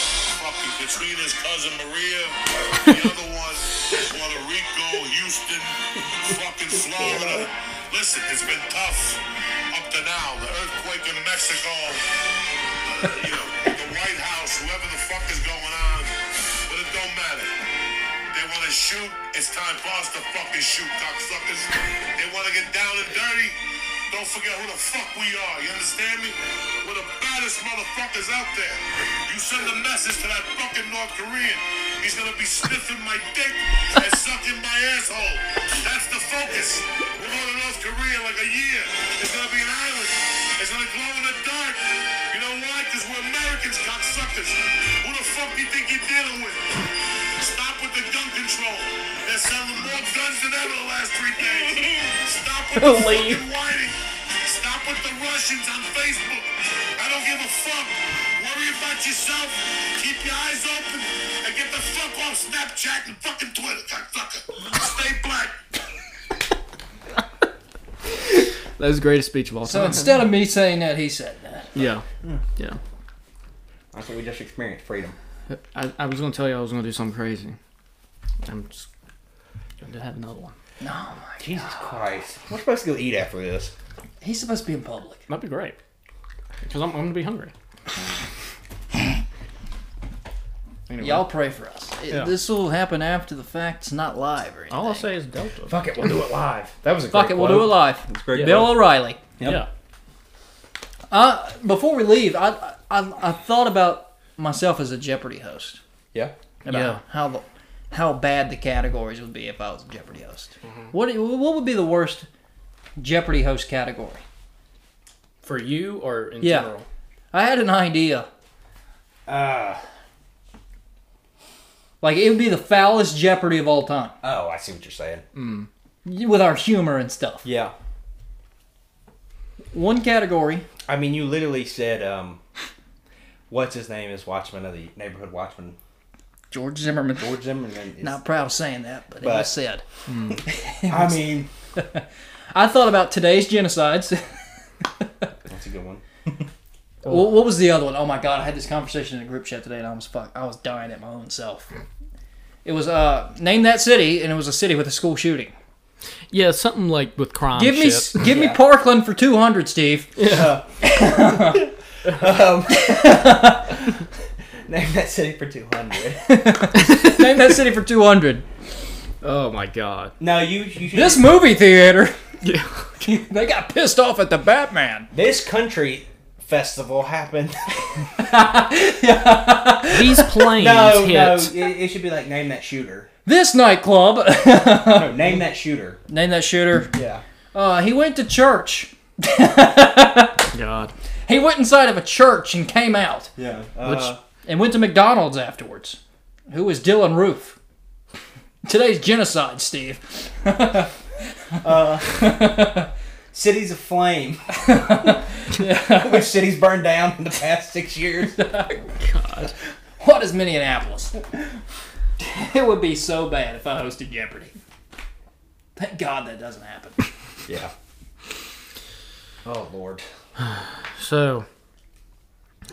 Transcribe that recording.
Fucking Katrina's cousin Maria. The other one, Puerto Rico, Houston, fucking Florida. Listen, it's been tough up to now. The earthquake in Mexico. uh, you know, the White House, whoever the fuck is going on. But it don't matter. They want to shoot. It's time for us to fucking shoot, cocksuckers. They want to get down and dirty. Don't forget who the fuck we are. You understand me? We're the baddest baddest motherfuckers out there. You send a message to that fucking North Korean. He's gonna be sniffing my dick and sucking my asshole. That's the focus. We're going to North Korea in like a year. It's gonna be an island. It's gonna glow in the dark. You know why? Because we're Americans, cocksuckers. Who the fuck do you think you're dealing with? Stop with the gun control. They're selling more guns than ever the last three days. Stop with the Leave. fucking whining. Stop with the Russians on Facebook. I don't give a fuck. Worry about yourself. Keep your eyes open and get the fuck off Snapchat and fucking Twitter, cocksucker. Stay black. That was the greatest speech of all So time. instead of me saying that, he said that. yeah. Yeah. That's what we just experienced freedom. I, I was going to tell you I was going to do something crazy. I'm just going to have another one. Jesus Christ. We're supposed to go eat after this. He's supposed to be in public. That'd be great. Because I'm, I'm going to be hungry. Anyway, Y'all pray for us. It- Yeah. This will happen after the fact. It's not live or anything. all I'll say is Delta. Fuck it, we'll do it live. That was a Fuck it, we'll do it live. great Bill quote. O'Reilly. Yeah. Uh, before we leave, I, I I thought about myself as a Jeopardy host Yeah. about Yeah. how the, how bad the categories would be if I was a Jeopardy host. What what would be the worst Jeopardy host category? For you or in Yeah. general? I had an idea. Uh, Like it would be the foulest Jeopardy of all time oh, I see what you're saying. with our humor and stuff. Yeah. One category. I mean, you literally said, um, what's his name is Watchman of the Neighborhood Watchman. George Zimmerman. George Zimmerman. Is, Not proud of saying that, but, it But- was said. I mean, I thought about today's genocides. that's a good one. Wh- What was the other one? Oh my god, I had this conversation in a group chat today, and I was fuck, I was dying at my own self. It was uh, name that city, and it was a city with a school shooting. Yeah, something like with crime. Give me, s shit. give me Parkland for two hundred, Steve. Name that city for 200. name that city for two hundred. Oh my god. no, you, you should. This movie theater, Yeah. they got pissed off at the Batman. This country festival happened. These planes no, no, hit. it, it should be like name that shooter. This nightclub, No, name that shooter. name that shooter. Yeah. Uh, he went to church. God. He went inside of a church and came out, Yeah. and went to McDonald's afterwards. Who was Dylan Roof? Today's genocide, Steve. cities aflame. Which cities burned down in the past six years? What is Minneapolis? it would be so bad if I hosted Jeopardy. Thank God that doesn't happen. Yeah. Oh Lord. So,